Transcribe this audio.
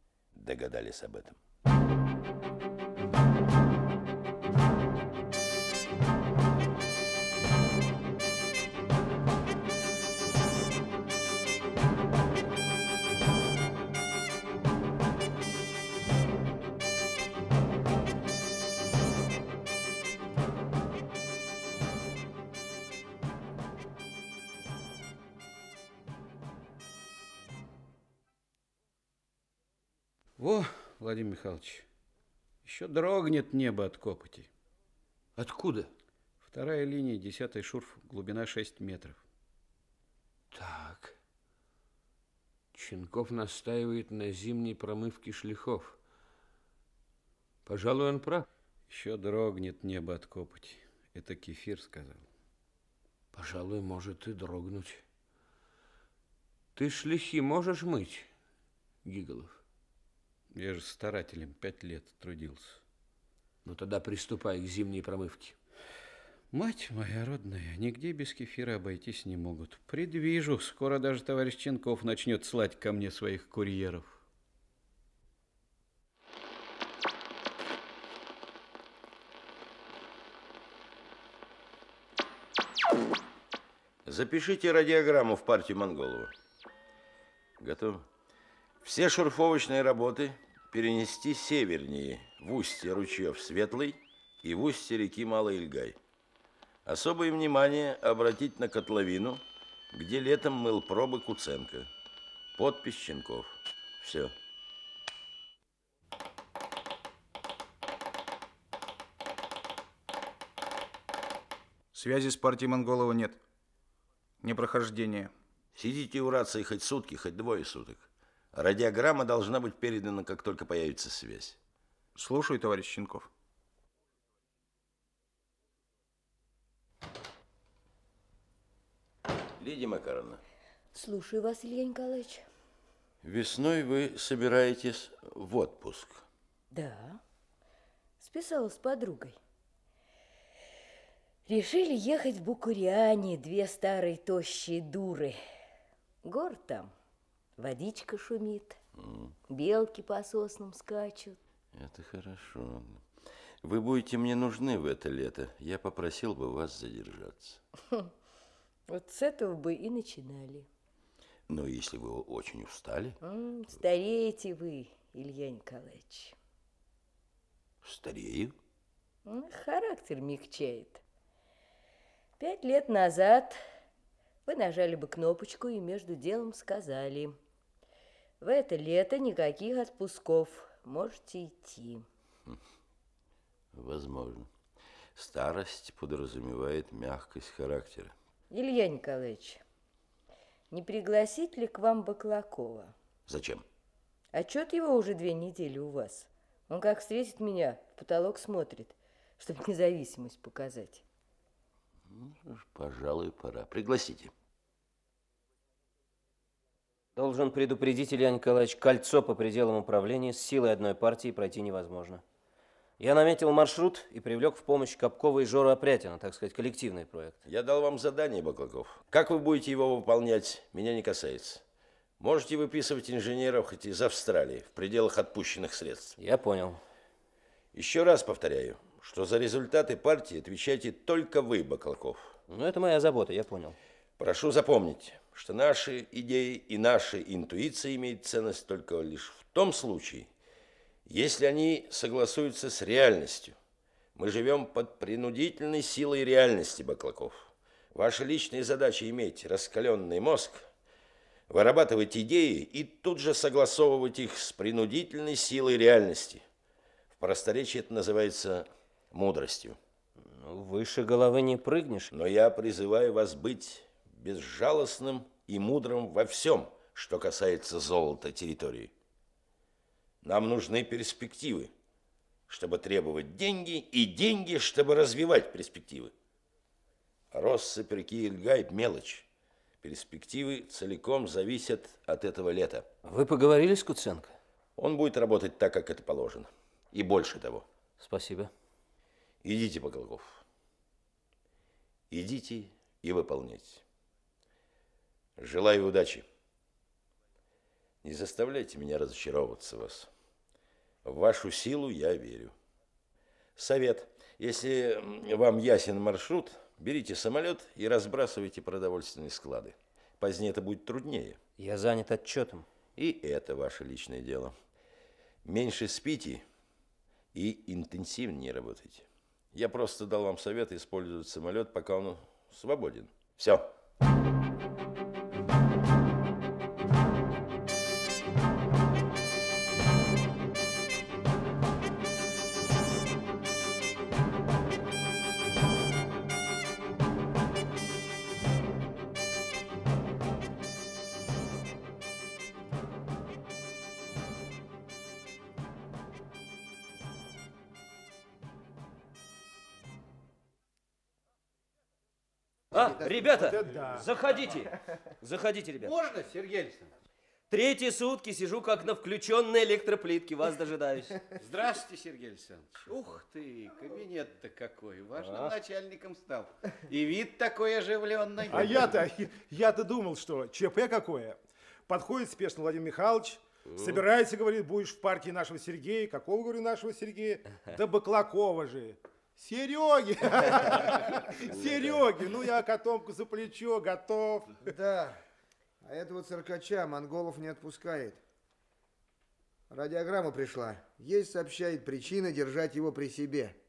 догадались об этом. Во, Владимир Михайлович, еще дрогнет небо от копоти. Откуда? Вторая линия, десятый шурф, глубина 6 метров. Так. Ченков настаивает на зимней промывке шлихов. Пожалуй, он прав. Еще дрогнет небо от копоти. Это кефир сказал. Пожалуй, может и дрогнуть. Ты шлихи можешь мыть, Гиголов? Я же старателем пять лет трудился. Ну тогда приступай к зимней промывке. Мать моя родная, нигде без кефира обойтись не могут. Предвижу, скоро даже товарищ Ченков начнет слать ко мне своих курьеров. Запишите радиограмму в партию Монголова. Готово. Все шурфовочные работы перенести севернее, в устье ручьев Светлый и в устье реки Малый Ильгай. Особое внимание обратить на котловину, где летом мыл пробы Куценко. Подпись Щенков. Все. Связи с партией Монголова нет. Непрохождение. Сидите у рации хоть сутки, хоть двое суток. Радиограмма должна быть передана, как только появится связь. Слушаю, товарищ Щенков. Лидия Макаровна, Слушаю вас, Илья Николаевич. весной вы собираетесь в отпуск. Да, списалась с подругой. Решили ехать в Букуриане, две старые тощие дуры. Город там, водичка шумит, белки по соснам скачут. Это хорошо. Вы будете мне нужны в это лето. Я попросил бы вас задержаться. Вот с этого бы и начинали. Но если вы очень устали, М, Стареете вы, Илья Николаевич. старею. Характер мягчает. Пять лет назад вы нажали бы кнопочку и между делом сказали. В это лето никаких отпусков. Можете идти. Возможно. Старость подразумевает мягкость характера. Илья Николаевич, не пригласить ли к вам Баклакова? Зачем? Отчет его уже две недели у вас. Он как встретит меня, в потолок смотрит, чтобы независимость показать. Ну, пожалуй, пора. Пригласите. Должен предупредить, Илья Николаевич, кольцо по пределам управления с силой одной партии пройти невозможно. Я наметил маршрут и привлек в помощь Капкова и Жора Опрятина, так сказать, коллективный проект. Я дал вам задание, Баклаков. Как вы будете его выполнять, меня не касается. Можете выписывать инженеров хоть из Австралии, в пределах отпущенных средств. Я понял. Еще раз повторяю, что за результаты партии отвечаете только вы, Баклаков. Ну, это моя забота, я понял. Прошу запомнить, что наши идеи и наша интуиция имеют ценность только лишь в том случае, если они согласуются с реальностью. Мы живем под принудительной силой реальности, Баклаков. Ваша личная задача иметь раскаленный мозг, вырабатывать идеи и тут же согласовывать их с принудительной силой реальности. В просторечии это называется мудростью. Ну, выше головы не прыгнешь. Но я призываю вас быть безжалостным и мудрым во всем, что касается золота территории. Нам нужны перспективы, чтобы требовать деньги, и деньги, чтобы развивать перспективы. Россыпь реки Ильгайт – мелочь. Перспективы целиком зависят от этого лета. Вы поговорили с Куценко? Он будет работать так, как это положено. И больше того. Спасибо. Идите, Баклаков. Идите и выполняйте. Желаю удачи. Не заставляйте меня разочаровываться вас. В вашу силу я верю. Совет. Если вам ясен маршрут, берите самолет и разбрасывайте продовольственные склады. Позднее это будет труднее. Я занят отчетом. И это ваше личное дело. Меньше спите и интенсивнее работайте. Я просто дал вам совет использовать самолет, пока он свободен. Все. А, ребята, заходите. Заходите, ребята. Можно, Сергей Александрович? Третьи сутки сижу как на включенной электроплитке, вас дожидаюсь. Здравствуйте, Сергей Александрович. Ух ты, кабинет-то какой, важным А. начальником стал. И вид такой оживленный. А я-то, я-то думал, что ЧП какое. Подходит спешно Владимир Михайлович, собирается, говорит, будешь в партии нашего Сергея. Какого, говорю, нашего Сергея? Да Баклакова же. Сереги! Сереги! Ну, я котомку за плечо, готов. Да, а этого циркача монголов не отпускает. Радиограмма пришла. Есть, сообщает, причина держать его при себе.